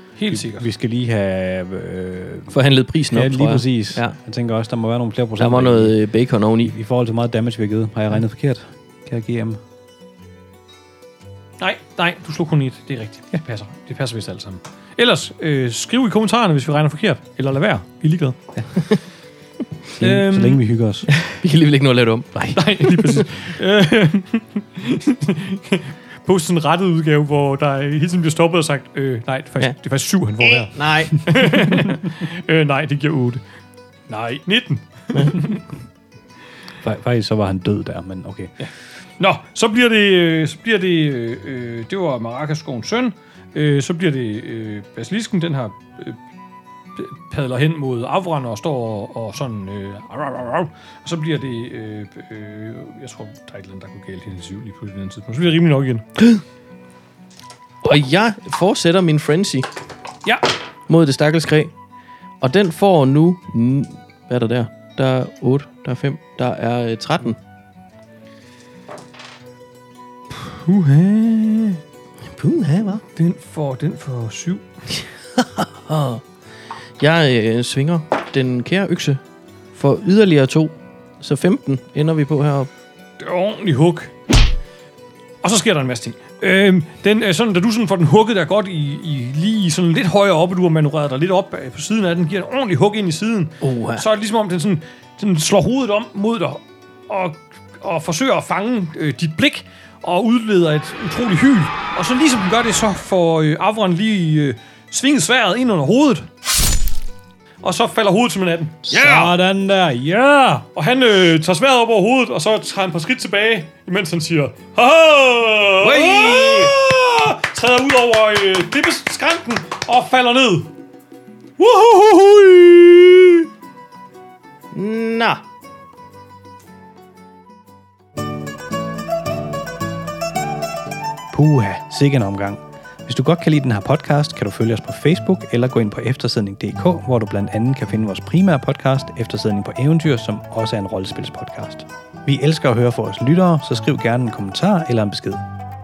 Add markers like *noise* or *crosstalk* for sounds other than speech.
Helt vi, sikkert. vi skal lige have... Øh, Forhandlet prisen op, ja, tror lige jeg. præcis. Ja. Ja. Jeg tænker også, der må være nogle flere procent. Der var noget øh, bacon oveni. I forhold til hvor meget damage, vi har givet. Har jeg regnet forkert? Kan jeg Øhm. GM? Nej, nej, du slog kun et. Det er rigtigt. Ja. Det passer. Det passer vist alt sammen. Ellers, øh, skriv i kommentarerne, hvis vi regner forkert. Eller lad være. Vi er ligeglade. Så længe, Øhm. så længe vi hygger os. Vi kan alligevel ikke nå at lave det om. Nej. *laughs* Nej, lige præcis. Øh, *laughs* Post sådan en rettet udgave, hvor der hele tiden bliver stoppet og sagt, øh, nej, det er, faktisk, Ja. det er faktisk syv, han får her. Nej. Øh, nej, det giver 8. Nej, 19. Fa- Faktisk så var han død der, men okay. Nå, så bliver det, øh, så bliver det, øh, øh, det var Maracaskovens søn. Øh, så bliver det øh, basilisken, den her øh, padler hen mod Avran og står og, og sådan... Øh, arr, arr, arr, arr. og så bliver det... Øh, øh, jeg tror, der er et eller andet, der går galt hendes liv lige pludselig på den tidspunkt. Så bliver det rimelig nok igen. Og jeg fortsætter min frenzy Ja, mod det stakkels kræ. Og den får nu... n- Hvad er der der? Der er 8, der er 5, der er øh, 13. Puha. Puha, hva'? Den får, den får syv. Jeg øh, svinger den kære økse for yderligere to. Så 15 ender vi på heroppe. Det er ordentligt hug. Og så sker der en masse ting. Øhm, den, øh, sådan, da du sådan får den hugget der godt i, i lige sådan lidt højere op, og du har manøvreret dig lidt op øh, på siden af den, giver en ordentlig hug ind i siden, Oha. så er det ligesom om, den sådan, sådan slår hovedet om mod dig, og, og forsøger at fange øh, dit blik, og udleder et utroligt hyl. Og så ligesom den gør det, så får øh, Avron lige øh, svinget sværet ind under hovedet, og så falder hovedet som en natten. Sådan der, ja! Ja, og han øh, tager sværet op over hovedet, og så tager han et par skridt tilbage, imens han siger, Haha! Ah! Træder ud over øh, dippeskranken og falder ned. Uhuhuhui! Nå. Puha, sikke en omgang. Hvis du godt kan lide den her podcast, kan du følge os på Facebook eller gå ind på eftersidning.dk, hvor du blandt andet kan finde vores primære podcast, Eftersidning på Eventyr, som også er en rollespilspodcast. Vi elsker at høre fra vores lyttere, så skriv gerne en kommentar eller en besked.